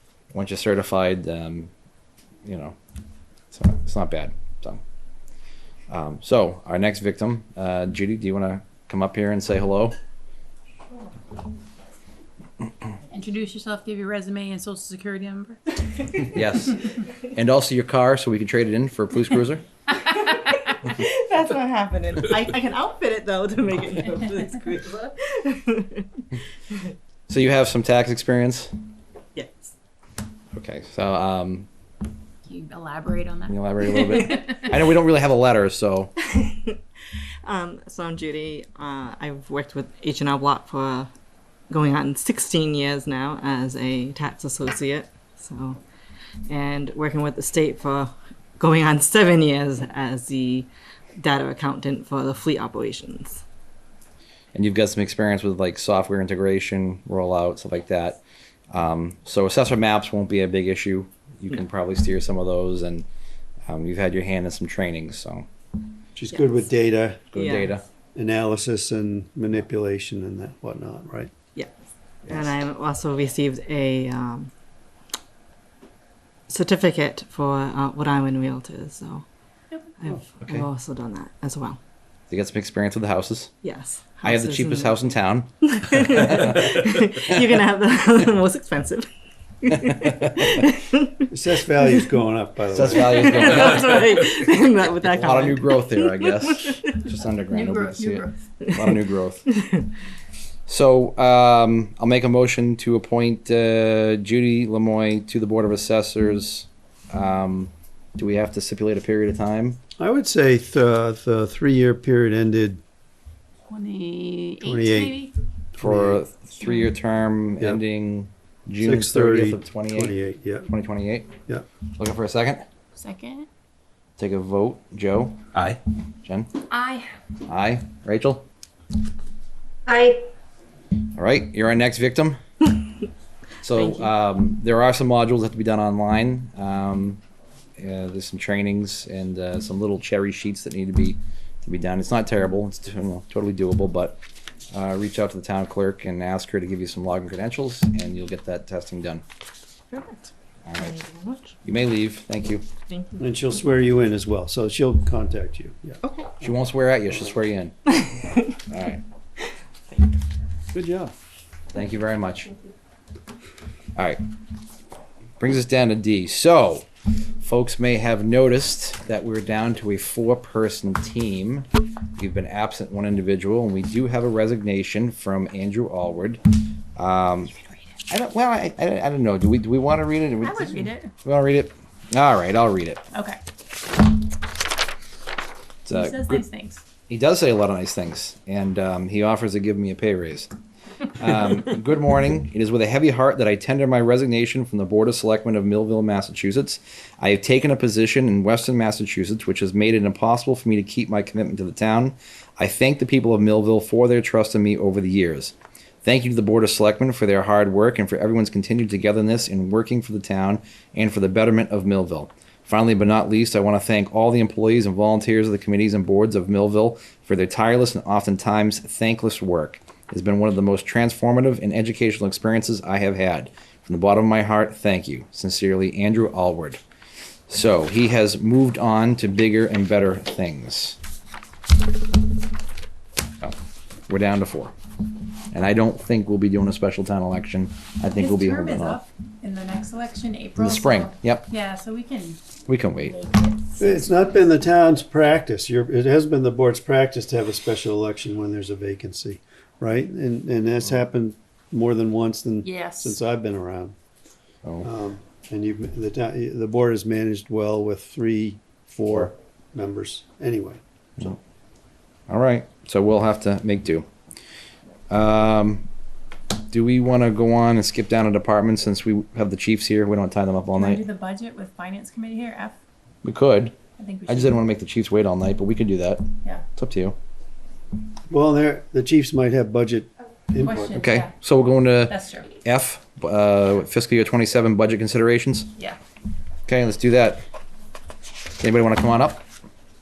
once you're certified, um, you know, it's not, it's not bad. So, um, so our next victim, uh, Judy, do you want to come up here and say hello? Introduce yourself, give your resume and social security number. yes. And also your car so we can trade it in for a police cruiser. That's not happening. I, I can outfit it though to make it look this cruiser. So you have some tax experience. yes. Okay. So um, Can you elaborate on can you that? elaborate a little bit? I know we don't really have a letter, so Um, so I'm Judy. Uh, I've worked with H&R Block for going on 16 years now as a tax associate. So, and working with the state for going on seven years as the data accountant for the fleet operations. and you've got some experience with like software integration, rollout, stuff like that. Um, so assessor maps won't be a big issue. You can probably steer some of those, and um, you've had your hand in some trainings, so She's good with data good Yeah. data. analysis and manipulation and that whatnot, right? Yes. And I also received a um, certificate for uh, Rhode Island Realtors. So I've, Okay. I've also done that as well. You got some experience with the houses. Yes. I have the Houses cheapest and- house in town. You're going to have the, the most expensive. Assessed value's going up, by the Assessed way. value is going up. That's right. Not with A that lot of new comment. growth there, I guess. Just underground. New nobody growth, can see new it. A growth. lot of new growth. So um, I'll make a motion to appoint uh, Judy Lemoy to the Board of Assessors. Um, do we have to stipulate a period of time? I would say th- the three-year period ended, 28, 28. maybe? for a three-year term Yeah. ending June 6:30, 30th of 28, 28, yeah. 2028. Yeah. Looking for a second? Second? Take a vote. Joe? Aye. Jen? I. Aye. Rachel? I All right, you're our next victim. Thank So you. um, there are some modules that have to be done online. Um, uh, there's some trainings and uh, some little cherry sheets that need to be to be done. It's not terrible. It's you know, totally doable. But uh, reach out to the town clerk and ask her to give you some login credentials, and you'll get that testing done. Perfect. All Thank right, you very much. you may leave. Thank you. Thank you. And she'll swear you in as well, so she'll contact you, yeah. Okay. She won't swear at you. She'll swear you in. All right. Good job. Thank you very much. All right. Brings us down to D. So, folks may have noticed that we're down to a four person team. We've been absent one individual, and we do have a resignation from Andrew Allward. Um, I don't, well, I, I, I don't know. Do we, do we want to read it? I would read it. We want to read it? All right, I'll read it. Okay. It's He a says good- nice things. he does say a lot of nice things, and um, he offers to give me a pay raise. Um, good morning. It is with a heavy heart that I tender my resignation from the Board of Selectmen of Millville, Massachusetts. I have taken a position in Western Massachusetts which has made it impossible for me to keep my commitment to the town. I thank the people of Millville for their trust in me over the years. Thank you to the Board of Selectmen for their hard work and for everyone's continued togetherness in working for the town and for the betterment of Millville. Finally, but not least, I want to thank all the employees and volunteers of the committees and boards of Millville for their tireless and oftentimes thankless work. It has been one of the most transformative and educational experiences I have had. From the bottom of my heart, thank you. Sincerely, Andrew Allward. So he has moved on to bigger and better things. So, we're down to four. And I don't think we'll be doing a special town election. I think we'll be His term holding is on. up in the next election, April. In the spring. so- Yep, Yeah, so we can we can wait. make it. It's not been the town's practice, your, it has been the board's practice to have a special election when there's a vacancy, right? And, and that's happened more than once than, since Yes. I've been around. So- Um, and you've, the, town- the board has managed well with three, four members, anyway. All right, so we'll have to make do. Um, do we want to go on and skip down a department since we have the chiefs here? We don't tie them up all Can I night. do the budget with finance committee here, F? We could. I think we should. I just didn't want to make the chiefs wait all night, but we could do that. Yeah. It's up to you. Well, there, the chiefs might have budget input. Question. Okay, Yeah, so we're going to That's true. F, uh, fiscal year 27 budget considerations. Yeah. Okay, let's do that. Anybody want to come on up?